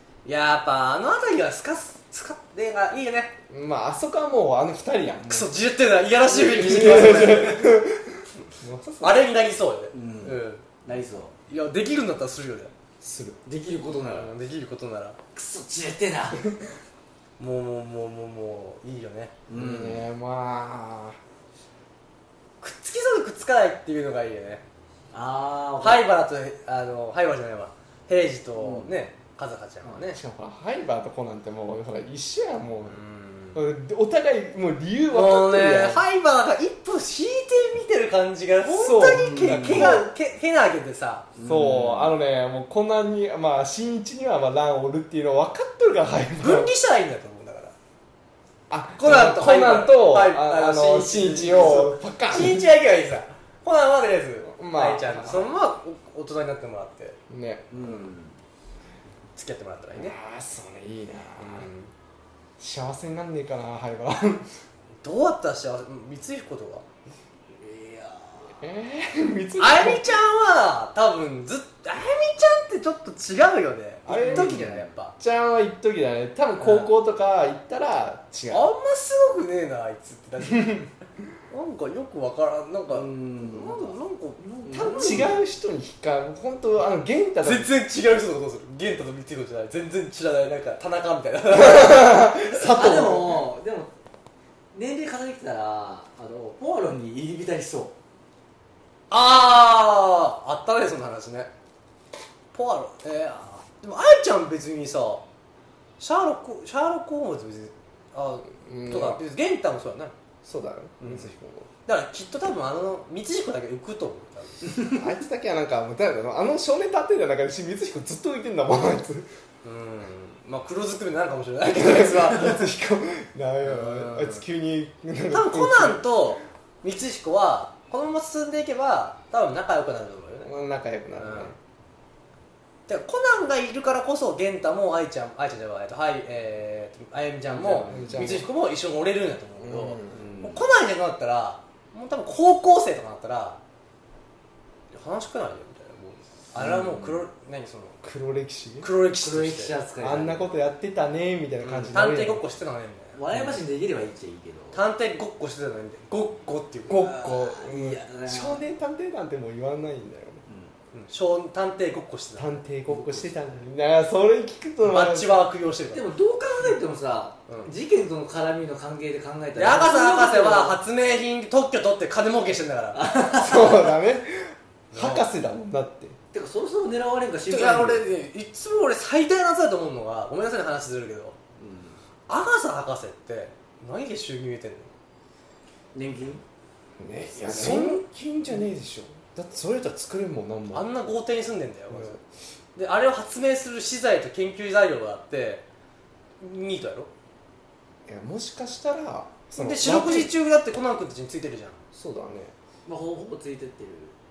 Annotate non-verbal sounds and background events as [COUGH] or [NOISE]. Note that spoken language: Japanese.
いややっぱあの辺りはスカススカでがいいよねまああそこはもうあの二人やんクソ10点だいやらしい雰囲気してきますねあれになりそうよねううんんなりそういやできるんだったらするよねするできることならうんできることならクソちれてえなもうもうもうもうもういいよねういいんねまあくっつきそうでくっつかないっていうのがいいよねああ灰原とあの灰原じゃないわ平治とね、和葉ちゃんはねしかもほらハイバーとコナンってもうほら一緒やんうもんう、お互いもう理由分もかっうてねるやん、ハイバーが一歩引いて見てる感じがそう本当にけうんけがけけなげでさそうあのねもうコナンにまあ新一にはまあランおるっていうの分かっとるからハイバ分ー離したらいいんだと思うんだからあコナンとコナンとハあイバーああのの新新一一をパカ新ン一だけはいいさほなまあとりあえずまあ愛ちゃんとそのままお大人になってもらってねうん付き合ってもらったらいいね、ああそれいいうなん幸せになんねえかなハイバー [LAUGHS] どうやったら幸せうん光彦とかいやええー、三つあやみちゃんは多分ずっとあやみちゃんってちょっと違うよねあれ一時じゃないやっぱちゃんは一時だね多分高校とか行ったら違あんう、ますごくねえなあいつって確かになんかよくわからんなんかうなんかんなんか多分違う人に引っかか本当あの元太とか全然違う人のことする玄太と光彦じゃない全然知らないなんか田中みたいな佐あ藤でもでも年齢重ねてたらあのポアロに入り浸りそ [LAUGHS] あああったねその話ねポアロえー、あーでもあやちゃん別にさシャーロックシャーロック・ホームズ別にあうんとか別に玄太もそうやなそうだようん光彦もだからきっと多分あの光彦だけ浮くと思う多分あいつだけはなんかもうだからあの少年探偵団の中で光彦ずっと浮いてんだもんあいつうんまあ黒ずくめになるかもしれないけど [LAUGHS] あいつは光彦なめうんよあいつ急になんか多分コナンと光彦はこのまま進んでいけば多分仲良くなると思うよね仲良くなるねだからコナンがいるからこそ源太も愛ちゃん愛ちゃんじゃないえっとはいえーとあやみちゃんもあやみちゃん光も彦も一緒に折れるんだと思うけど、うんう、もうコナンいなくなったらもう多分高校生とかなったらいや話しくないよみたいなもうあれはもう黒、何その黒歴史黒歴史と黒歴して史扱いあんなことやってたねみたいな感じにな探るや偵ごんっこしてたのねみたい笑い話にできればいいっちゃいいけどな探偵ごっこしてたのねみたいなごっこっていうごっこあーいやだな少年探偵団ってもう言わないんだよう小探偵ごっこしてた探偵ごっこしてたのになそれ聞くとマッチは悪用してるかでらもどう考えてもさ、うん事件との絡みの関係で考えたでら博士博士は発明品特許取って金儲けしてんだからそうだね博士だもんだっててかそろそろ狙われんか心い配や俺ねいつも俺最大の夏だと思うのがごめんなさいね話ずれるけど博士博士って何で収入得てんの年金ねいや年金じゃねえでしょだってそれやったら作れんもんなんもあんな豪邸に住んでんだよ、うんまずであれを発明する資材と研究材料があってニートやろいやもしかしたらそので四六時中だってコナン君たちについてるじゃんそうだねまあほぼほぼついてってる